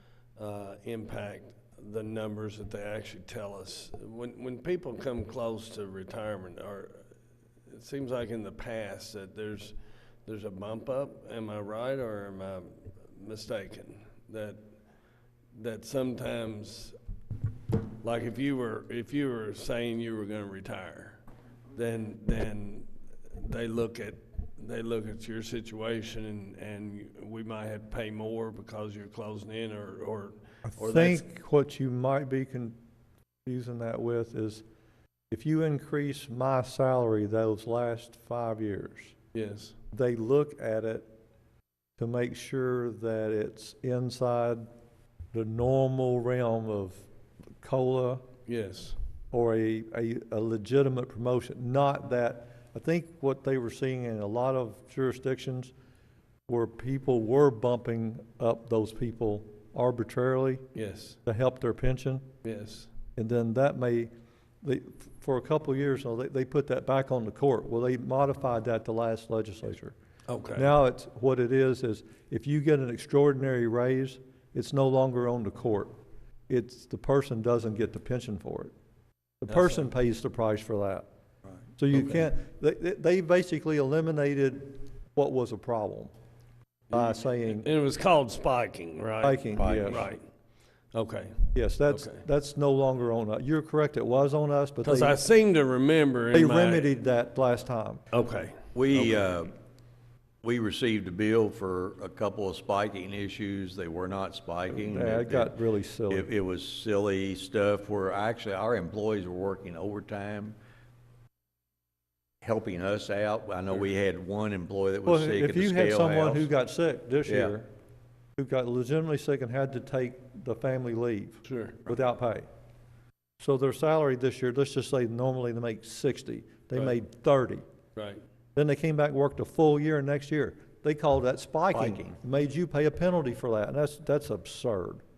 uh, impact the numbers that they actually tell us. When, when people come close to retirement, or, it seems like in the past that there's, there's a bump up, am I right, or am I mistaken? That, that sometimes, like if you were, if you were saying you were gonna retire, then, then they look at, they look at your situation and, and we might have to pay more because you're closing in or, or, I or that's- think what you might be confusing that with is if you increase my salary those last five years, yes, they look at it to make sure that it's inside the normal realm of COLA yes, or a, a, a legitimate promotion, not that, I think what they were seeing in a lot of jurisdictions where people were bumping up those people arbitrarily yes, to help their pension. yes, And then that may, they, for a couple of years, now, they, they put that back on the court. Well, they modified that the last legislature. okay. Now it's, what it is, is if you get an extraordinary raise, it's no longer on the court. It's, the person doesn't get the pension for it. The That's person pays the price for that. So you Okay. can't, they, they they basically eliminated what was a problem by Mm. saying, It was called spiking, right? Spiking, Spiking. yes. Right. Okay. yes, that's, Okay. that's no longer on us. You're correct, it was on us, but Because I they, seem to remember in they my- remedied that last time. Okay. We, uh, we received a bill for a couple of spiking issues. They were not Mm-hmm. spiking. Yeah, it got really silly. It, it was silly stuff where actually our employees were working overtime, helping us out. I know we had one employee that Well, was sick at if the you had scale someone who house. got sick this Yeah. year, who got legitimately sick and had to take the family leave Sure. without pay. So their salary this year, let's just say normally they make sixty, they Right. made thirty. Right. Then they came back, worked a full year next year. They called that spiking, Spiking. made you pay a penalty for that, and that's, that's absurd.